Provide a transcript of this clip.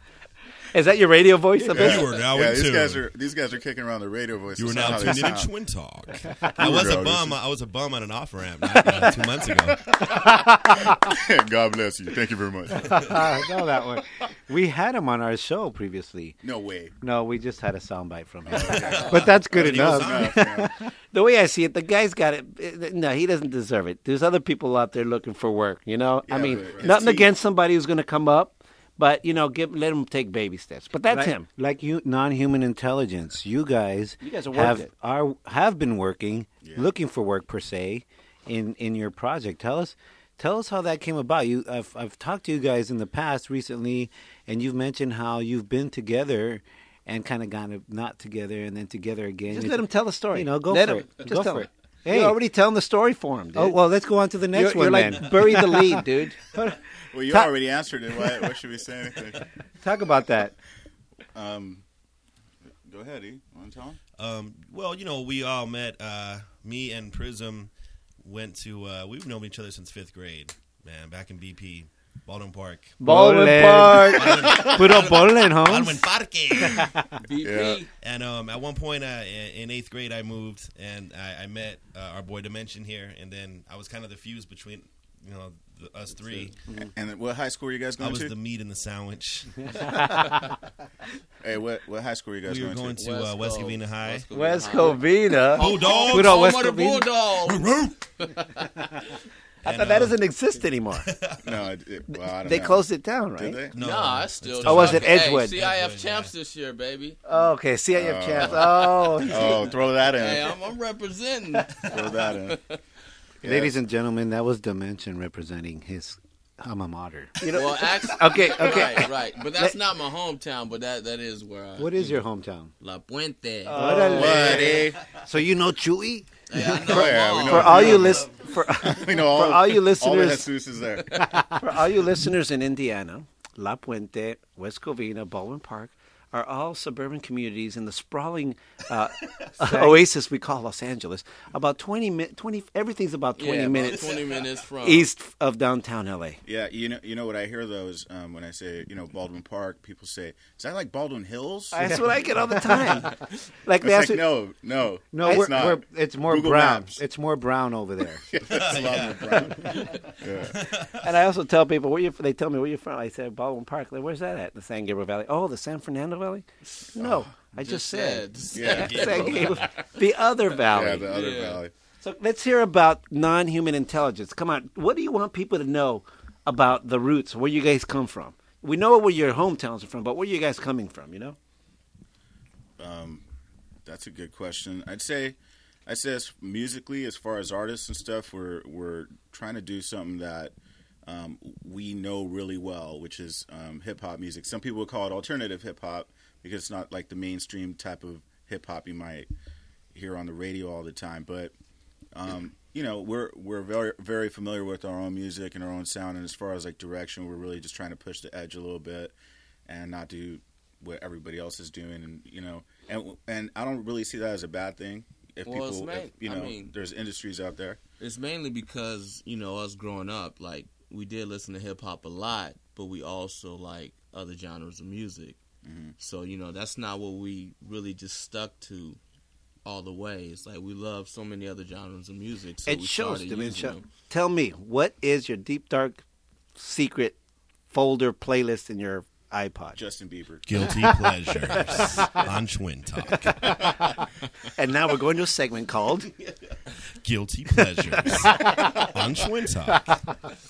is that your radio voice? of this? You are now yeah, in these tune. guys are these guys are kicking around the radio voice. you are That's now not how tuned they in to sound. Twin Talk. I was a bro, this bum. is- I was a bum on an off ramp uh, two months ago. God bless you. Thank you very much. Ah, no, that one. We had him on our show previously. No way. No, we just had a soundbite from him, but that's good enough. Enough, man. The way I see it, the guy's got it. eh, No, he doesn't deserve it. There's other people out there looking for work. You know, I Yeah, mean, right, right. nothing See- against somebody who's going to come up, but you know, give let him take baby steps. But that's like, him. Like you, non-human intelligence. You guys, You guys are have working. are have been working, looking for work per se, in in your project. Tell us, tell us how that came about. You, I've I've talked to you guys in the past recently, and you've mentioned how you've been together. And kind of gone not together, and then together again. Just It's- let him tell the story. You know, go let for him. it. Just go tell for him. it. Hey, You're already telling the story for him. Dude. oh well, let's go on to the next you're, you're one. like then. bury the lead, dude. Well, you Ta- already answered it. Why, why should we say anything? Talk about that. Um, go ahead, E. Want to tell him? Um, well, you know, we all met. Uh, me and Prism went to. Uh, we've known each other since fifth grade, man. Back in BP, Baldwin Park, Baldwin Bowling. Park. Put up bowling, Baldwin Holmes. Parque. BP. and um, at one point, uh, in in eighth grade, I moved and I, I met uh, our boy Dimension here, and then I was kind of the fuse between, you know, the, us three. Mm-hmm. And then what high school are you guys I going was to? the meat in the sandwich. hey, what what high school are you guys we were going, going to uh, West Covina High. West Covina. Bulldogs. Put on West What a Covina. bulldog. I And, thought that uh, doesn't exist anymore. No, it, it, well, I don't they know. closed it down, right? Did they? No, Nah, that's still. Oh, was it Edgewood? Hey, CIF Edgewood, champs this year, baby. Oh, okay, CIF Uh, champs. Oh, Oh, throw that in. Hey, I'm, I'm representing. Throw that in. Yeah. Ladies and gentlemen, that was Dimension representing his alma mater. well, actually, okay, okay, right, right. But that's not my hometown. But that that is where. I, What is your hometown? uh, La Puente. Oh. eh? Órale. So you know Chewy? know For- them all. We know- for all we you know- list for, we know all- for all you all the listeners Jesus is there. for all you listeners in Indiana, La Puente, West Covina, Baldwin Park are all suburban communities in the sprawling uh, oasis we call Los Angeles. About 20 minutes, 20 everything's about 20 Yeah, about minutes 20 minutes from- east of downtown LA. Yeah, you know, you know what I hear though is um, when I say you know Baldwin Park, people say, "Is that like Baldwin Hills?" That's what I get all the time. Like, It's they ask me- no, no, No, it's we're, not. we're, it's more Google brown. Maps. It's more brown over there. It's a lot more brown. Yeah. And I also tell people where you. They tell me where you're from. I said Baldwin Park. Like, Where's that at? The San Gabriel Valley. Oh, the San Fernando Valley. No, uh, I just, just said, said. Yeah. San Gabriel. the other valley. Yeah, the other Yeah. valley. So let's hear about non-human intelligence. Come on, what do you want people to know about the roots? Where you guys come from? We know where your hometowns are from, but where you guys coming from? You know, Um, that's a good question. I'd say, I'd say as musically, as far as artists and stuff, we're we're trying to do something that um, we know really well, which is um, hip hop music. Some people would call it alternative hip hop because it's not like the mainstream type of hip hop you might hear on the radio all the time. But um, you know, we're we're very very familiar with our own music and our own sound. And as far as like direction, we're really just trying to push the edge a little bit and not do what everybody else is doing. And you know, and and I don't really see that as a bad thing. If Well, it's people, ma- if, you I know, mean- there's industries out there. It's mainly because you know us growing up, like we did listen to hip hop a lot, but we also like other genres of music. Mm-hmm. So you know that's not what we really just stuck to all the way. It's like we love so many other genres of music. So it we shows started dementia. using them. Tell me, what is your deep dark secret folder playlist in your iPod? Justin Bieber. Guilty pleasures on Schwinn Talk. and now we're going to a segment called Guilty pleasures on Schwinn Talk.